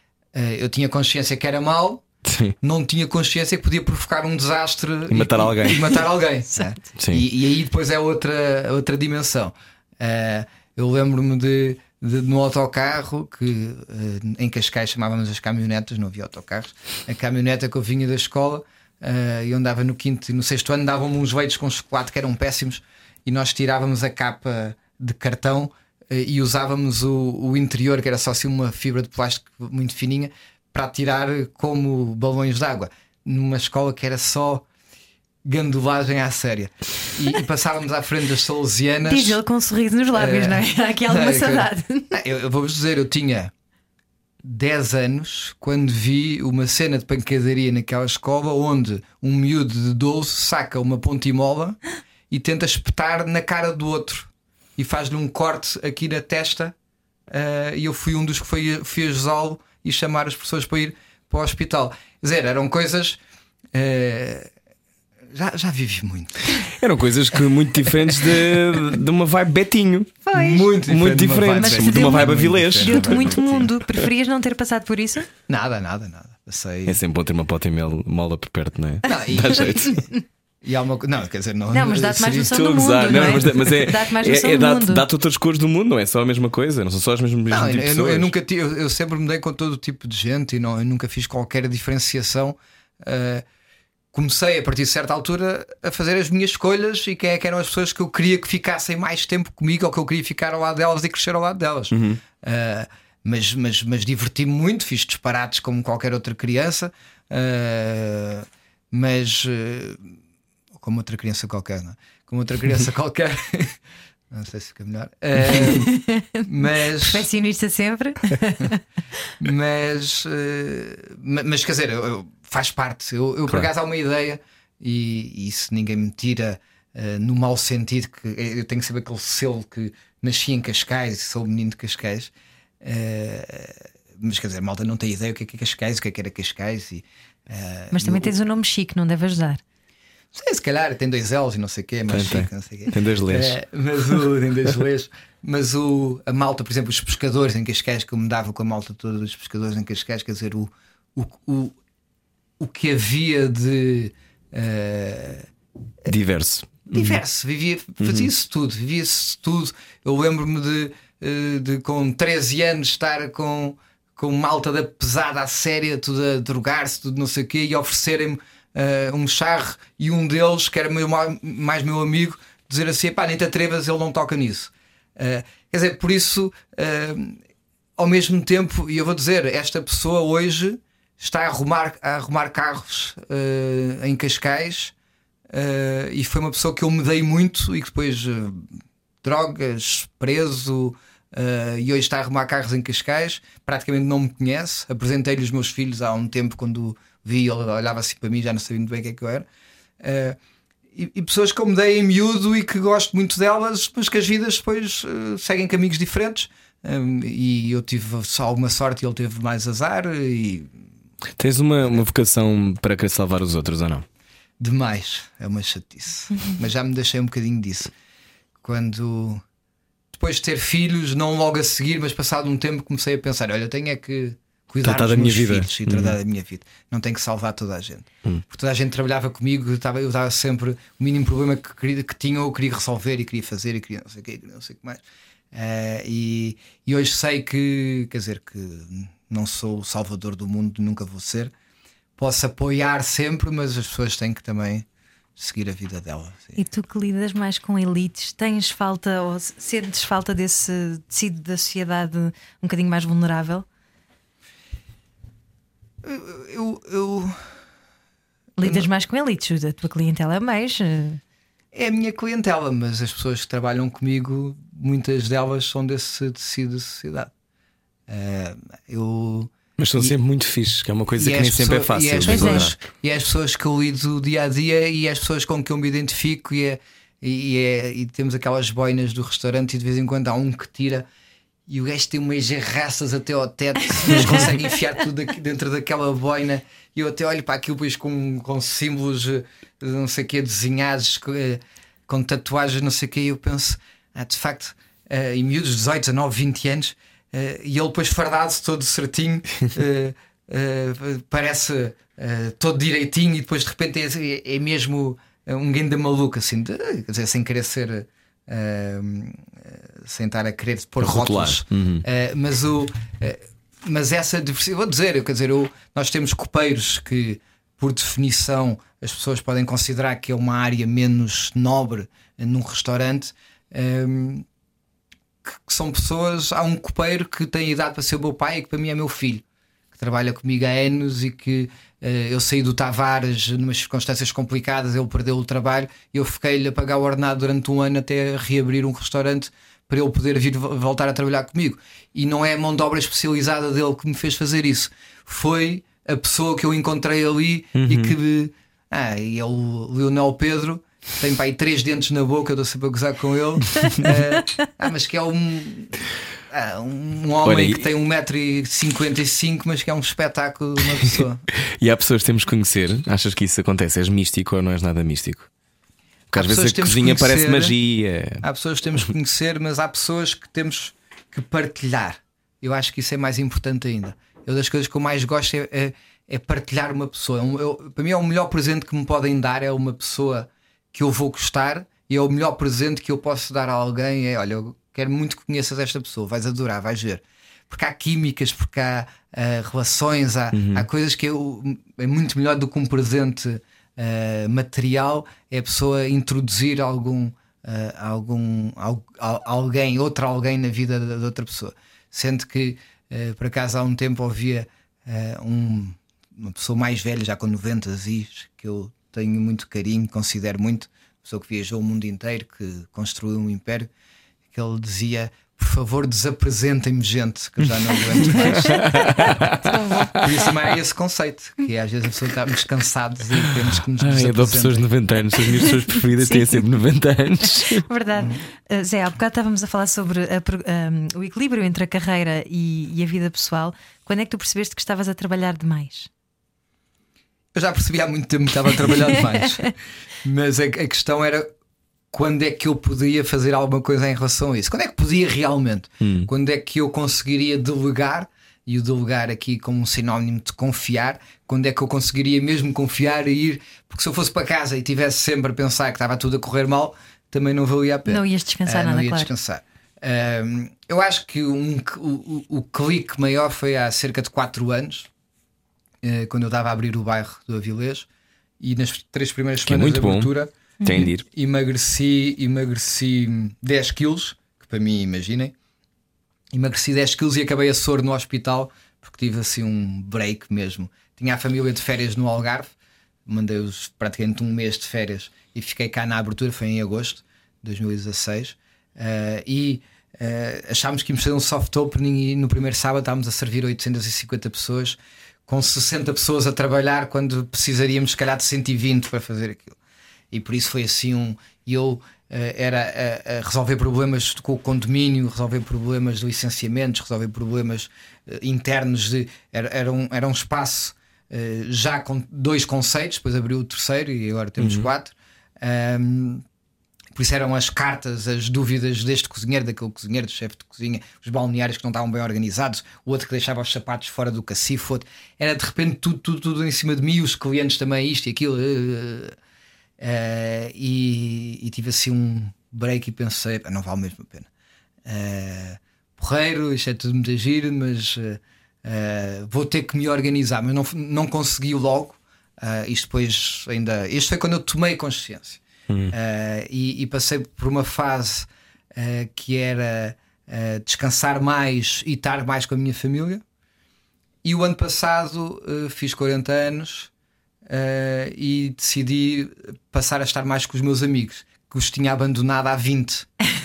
Eh, eu tinha consciência que era mal, Sim. não tinha consciência que podia provocar um desastre E matar alguém. E matar alguém. né? E, e aí depois é outra, outra dimensão. Eh, eu lembro-me de, de no autocarro que eh, em Cascais chamávamos as caminhonetas, não havia autocarros. A caminhoneta que eu vinha da escola e eu andava no quinto e no sexto ano davam-me uns leitos com chocolate que eram péssimos e nós tirávamos a capa de cartão e usávamos o, o interior, que era só assim uma fibra de plástico muito fininha, para tirar como balões de água. Numa escola que era só gandulagem à séria. E, e passávamos à frente das Salesianas. Diz ele com um sorriso nos lábios, Eh, não é? Há aqui alguma é, saudade. Ah, Eu, eu vou-vos dizer, eu tinha 10 anos quando vi uma cena de pancadaria naquela escola onde um miúdo de 12 saca uma pontimola e tenta espetar na cara do outro e faz-lhe um corte aqui na testa. ah, e eu fui um dos que foi, fui ajudá-lo e chamar as pessoas para ir para o hospital. Quer dizer, eram coisas. eh, Já, já vivi muito. Eram coisas que muito diferentes de, de uma vibe Betinho. Muito Muito de uma vibe diferentes. De uma vibe diferente. Deu-te muito mundo. Preferias não ter passado por isso? Nada, nada, nada. Passei. É sempre bom ter uma pota e mel mola por perto, não é? Não, e- Dá jeito. E há uma Não, quer dizer, não. Não, mas dá-te mais noção do mundo. Não, não é? mas, mas é. Dá-te mais é- noção é do dá-te mundo. dá-te outras cores do mundo, não é só a mesma coisa, não são só as mesmas mesmo Não, tipo eu, eu, nunca tive, eu, eu sempre me dei com todo tipo de gente e não, eu nunca fiz qualquer diferenciação. Uh, comecei a partir de certa altura a fazer as minhas escolhas e quem é que eram as pessoas que eu queria que ficassem mais tempo comigo ou que eu queria ficar ao lado delas e crescer ao lado delas. Uhum. Uh, mas mas, mas diverti-me muito, fiz disparates como qualquer outra criança, uh, mas uh, como outra criança qualquer, não é? Como outra criança qualquer. Não sei se fica melhor. Uh, mas Perfeccionista sempre. mas, ma- mas quer dizer, eu- eu- faz parte. Eu, eu por Claro. acaso há uma ideia, e, e isso ninguém me tira eh, no mau sentido, que eu tenho que saber aquele selo que nasci em Cascais e sou menino de Cascais. mas quer dizer, malta não tem ideia o que é que é Cascais, o que é que era Cascais. E, Mas também eu- tens um nome chique, não deve ajudar. Sei, se calhar tem dois L's e não sei o quê, mas Tem, tem. quê. Tem dois L's. É, mas o, tem dois L's. Mas o, a malta, por exemplo, os pescadores em Cascais, que eu me dava com a malta toda dos pescadores em Cascais, quer dizer, o, o, o, o que havia de. eh, Diverso. diverso, vivia, fazia-se tudo, vivia-se tudo. Eu lembro-me de, eh, de com 13 anos estar com, com malta da pesada à séria, tudo a drogar-se, tudo não sei o quê, e oferecerem-me eh, um charro e um deles, que era meu, ma- mais meu amigo, dizer assim: pá, nem te atrevas, ele não toca nisso. Eh, quer dizer, por isso, eh, ao mesmo tempo, e eu vou dizer, esta pessoa hoje está a arrumar, a arrumar carros em Cascais. Uh, e foi uma pessoa que eu me dei muito e que depois uh, drogas, preso uh, e hoje está a arrumar carros em Cascais, praticamente não me conhece. Apresentei-lhe os meus filhos há um tempo quando vi, ele olhava assim para mim, já não sabia muito bem o que é que eu era. Uh, e, e pessoas que eu me dei em miúdo e que gosto muito delas, mas que as vidas depois uh, seguem caminhos diferentes. Um, e eu tive só alguma sorte e ele teve mais azar e Tens uma, uma vocação para querer salvar os outros ou não? Demais, é uma chatice. Mas já me deixei um bocadinho disso. Quando depois de ter filhos, não logo a seguir, mas passado um tempo comecei a pensar: olha, tenho é que cuidar Tratar dos da minha meus vida. filhos e tratar da minha vida. Não tenho que salvar toda a gente. Porque toda a gente trabalhava comigo, eu estava, eu dava sempre o mínimo problema que, queria, que tinha, eu queria resolver e queria fazer e queria não sei o quê, não sei o que mais. Eh, e, e hoje sei que, quer dizer, que não sou o salvador do mundo, nunca vou ser. Posso apoiar sempre, mas as pessoas têm que também seguir a vida dela. sim. E tu que lidas mais com elites, tens falta ou sentes falta desse tecido da sociedade um bocadinho mais vulnerável? Eu, eu, Lidas mais com elites, a tua clientela é mais. eh, é a minha clientela, mas as pessoas que trabalham comigo, muitas delas são desse tecido da sociedade. Eh, eu. Mas são E- sempre muito fixes, que é uma coisa e que nem sempre é pessoas- fácil. E as, de é. pessoas, e as pessoas que eu lido dia a dia e as pessoas com que eu me identifico e, é, e, é- e temos aquelas boinas do restaurante e de vez em quando há um que tira e o gajo tem umas jarraças até ao teto, mas consegue enfiar tudo dentro daquela boina. E eu até olho para aquilo depois com, com símbolos eh, não sei o que desenhados com, eh, com tatuagens não sei o que e eu penso ah, de facto eh, em miúdos 18, 19, 20 anos eh, e ele depois fardado todo certinho eh, parece todo direitinho e depois de repente é, é mesmo um grande maluco assim de- quer dizer, sem querer ser sem estar a querer pôr Rotular. rótulos Uhum. eh, mas o eh, mas essa diversidade, vou dizer, quer dizer, eu, nós temos copeiros que, por definição, as pessoas podem considerar que é uma área menos nobre eh, num restaurante. ehm, que, que são pessoas. Há um copeiro que tem idade para ser o meu pai e que para mim é meu filho, trabalha comigo há anos e que eh, eu saí do Tavares numas circunstâncias complicadas, ele perdeu o trabalho e eu fiquei-lhe a pagar o ordenado durante um ano até reabrir um restaurante para ele poder vir vo- voltar a trabalhar comigo. E não é a mão de obra especializada dele que me fez fazer isso. Foi a pessoa que eu encontrei ali e que. Ah, e é o Leonel Pedro. Tem aí três dentes na boca, eu estou sempre a gozar com ele. Eh, ah, mas que é um. Ah, um homem e- que tem 1,55m, mas que é um espetáculo de uma pessoa. E há pessoas que temos que conhecer. Achas que isso acontece? És místico ou não és nada místico? Porque às Há vezes pessoas a cozinha parece conhecer. magia. Há pessoas que temos que conhecer, mas há pessoas que temos que partilhar. Eu acho que isso é mais importante ainda. Eu das coisas que eu mais gosto é, é- é partilhar uma pessoa. É eu- para mim é o melhor presente que me podem dar é uma pessoa que eu vou gostar e é o melhor presente que eu posso dar a alguém é olha, eu quero muito que conheças esta pessoa, vais adorar, vais ver. Porque há químicas, porque há ah, relações, há, há coisas que eu, é muito melhor do que um presente ah, material, é a pessoa introduzir algum, ah, algum al- al- alguém, outro alguém na vida da, da outra pessoa. Sendo que, por acaso, há um tempo ouvia um- uma pessoa mais velha, já com 90 anos, que eu tenho muito carinho, considero muito, pessoa que viajou o mundo inteiro, que construiu um império, que ele dizia. Por favor, desapresentem-me gente, que eu já não aguento mais. Por isso também é esse conceito, que às vezes a pessoa estamos cansados e temos que nos Ai, eu dou pessoas de desapresentem. 90 anos. As minhas pessoas preferidas têm sempre 90 anos. Verdade. Uh, Zé, há bocado estávamos a falar sobre a um, o equilíbrio entre a carreira e, e a vida pessoal. Quando é que tu percebeste que estavas a trabalhar demais? Eu já percebi há muito tempo que estava a trabalhar demais. Mas a, a questão era quando é que eu podia fazer alguma coisa em relação a isso? Quando é que podia realmente? Quando é que eu conseguiria delegar? E o delegar aqui como um sinónimo de confiar, quando é que eu conseguiria mesmo confiar e ir? Porque se eu fosse para casa e tivesse sempre a pensar que estava tudo a correr mal, também não valia a pena. Não ias descansar Ah, nada, não ia claro. descansar. Ahm, eu acho que um- o, o- clique maior foi há cerca de 4 anos, eh, quando eu estava a abrir o bairro do Avilés, e nas três primeiras é semanas muito de bom. abertura Tem de ir. emagreci, emagreci 10 quilos, que para mim, imaginem, emagreci 10 quilos e acabei a soro no hospital porque tive assim um break mesmo. Tinha a família de férias no Algarve, mandei-os praticamente um mês de férias e fiquei cá na abertura, foi em agosto de 2016. eh, e eh, achámos que íamos fazer um soft opening e no primeiro sábado estávamos a servir 850 pessoas, com 60 pessoas a trabalhar quando precisaríamos, se calhar, de 120 para fazer aquilo. E por isso foi assim um. E eu eh, era a, a resolver problemas com o condomínio, resolver problemas de licenciamentos, resolver problemas eh, internos. De, era, era, um, era um espaço eh, já com dois conceitos, depois abriu o terceiro e agora temos quatro. Ahm, por isso eram as cartas, as dúvidas deste cozinheiro, daquele cozinheiro, do chefe de cozinha, os balneários que não estavam bem organizados, o outro que deixava os sapatos fora do cacifo, outro- era de repente tudo, tudo, tudo em cima de mim, os clientes também, isto e aquilo. eh, eh, e, e tive assim um break e pensei, "Pá, não vale mesmo a pena. Eh, porreiro, isto é tudo muito giro, mas eh, vou ter que me organizar, mas não, não consegui logo. Eh, isto depois ainda. Este foi quando eu tomei consciência. Eh, e, e passei por uma fase que era descansar mais e estar mais com a minha família. E o ano passado fiz 40 anos eh, e decidi passar a estar mais com os meus amigos, que os tinha abandonado há 20.